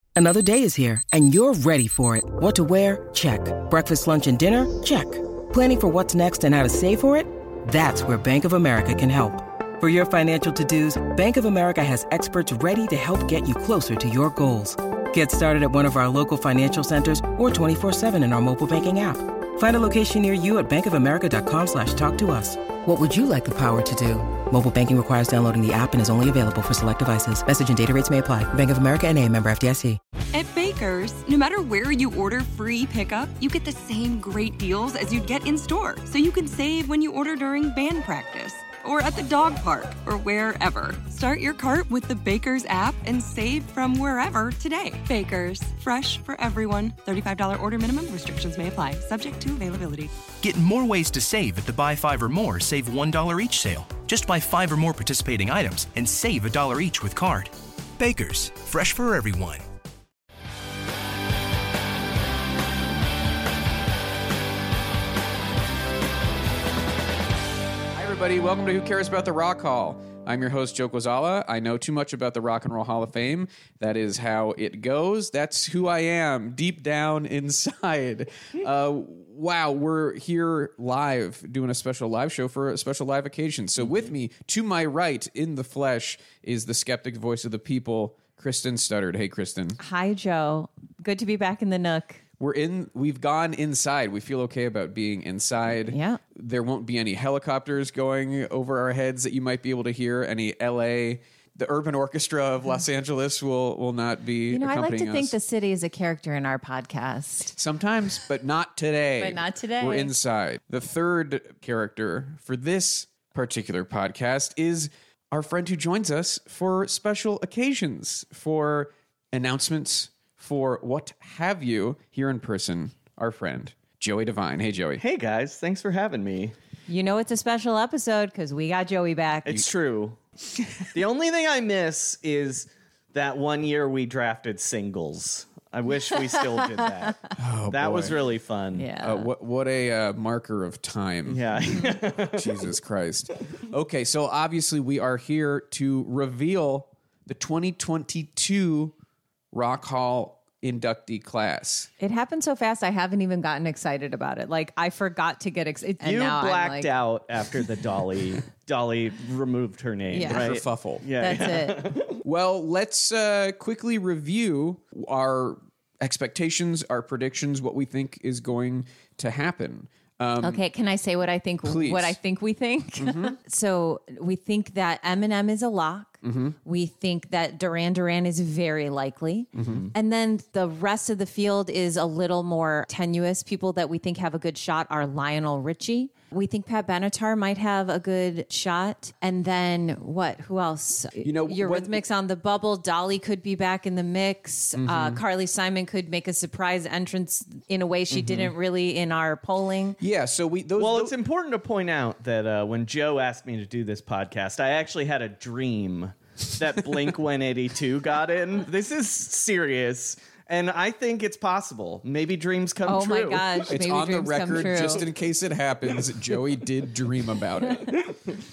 Another day is here, and you're ready for it. What to wear? Check. Breakfast, lunch, and dinner? Check. Planning for what's next and how to save for it? That's where Bank of America can help. For your financial to-dos, Bank of America has experts ready to help get you closer to your goals. Get started at one of our local financial centers or 24-7 in our mobile banking app. Find a location near you at bankofamerica.com slash talk to us. What would you like the power to do? Mobile banking requires downloading the app and is only available for select devices. Message and data rates may apply. Bank of America and a member FDIC. At Baker's, no matter where you order free pickup, you get the same great deals as you'd get in store. So you can save when you order during band practice or at the dog park or wherever. Start your cart with the Baker's app and save from wherever today. Baker's, fresh for everyone. $35 order minimum restrictions may apply, subject to availability. Get more ways to save at the buy five or more, save $1 each sale. Just buy five or more participating items and save a dollar each with card. Baker's, fresh for everyone. Hi, everybody. Welcome to Who Cares About the Rock Hall. I'm your host, Joe Quazala. I know too much about the Rock and Roll Hall of Fame. That is how it goes. That's who I am deep down inside. Uh, wow, we're here live doing a special live show for a special live occasion. So, with me to my right in the flesh is the skeptic voice of the people, Kristen Studdard. Hey, Kristen. Hi, Joe. Good to be back in the nook. We're in. We've gone inside. We feel okay about being inside. Yeah. There won't be any helicopters going over our heads that you might be able to hear. Any L.A. The Urban Orchestra of Los Angeles will will not be. You know, I like to accompanying think us. the city is a character in our podcast. Sometimes, but not today. But not today. We're inside. The third character for this particular podcast is our friend who joins us for special occasions, for announcements, for what have you here in person, our friend, Joey Devine. Hey, Joey. Hey guys, thanks for having me. You know, it's a special episode because we got Joey back. It's true. the only thing I miss is that one year we drafted singles. I wish we still did that. that was really fun. yeah. Uh, what what a uh, marker of time. Yeah. Jesus Christ. Okay, so obviously we are here to reveal the 2022 Rock Hall inductee class. it happened so fast, I haven't even gotten excited about it. Like, I forgot to get excited. you now blacked I'm like, out after the Dolly Dolly removed her name, Yeah. right? Kerfuffle. Yeah. That's it. Well, let's uh, quickly review our expectations, our predictions, what we think is going to happen. Um, Okay, can I say what I think? Please. Mm-hmm. What I think we think. so we think that Eminem is a lock. Mm-hmm. We think that Duran Duran is very likely, Mm-hmm. and then the rest of the field is a little more tenuous. People that we think have a good shot are Lionel Richie. We think Pat Benatar might have a good shot, and then what? Who else? You know, when- Eurythmics on the bubble. Dolly could be back in the mix. Mm-hmm. Uh, Carly Simon could make a surprise entrance in a way Mm-hmm. she didn't really in our polling. yeah, so we those Well, those- it's important to point out that uh, when Joe asked me to do this podcast, I actually had a dream that Blink 182 got in. This is serious. And I think it's possible. Maybe dreams come Oh true. my gosh! it's maybe on the dreams come record true. just in case it happens. Joey did dream about it.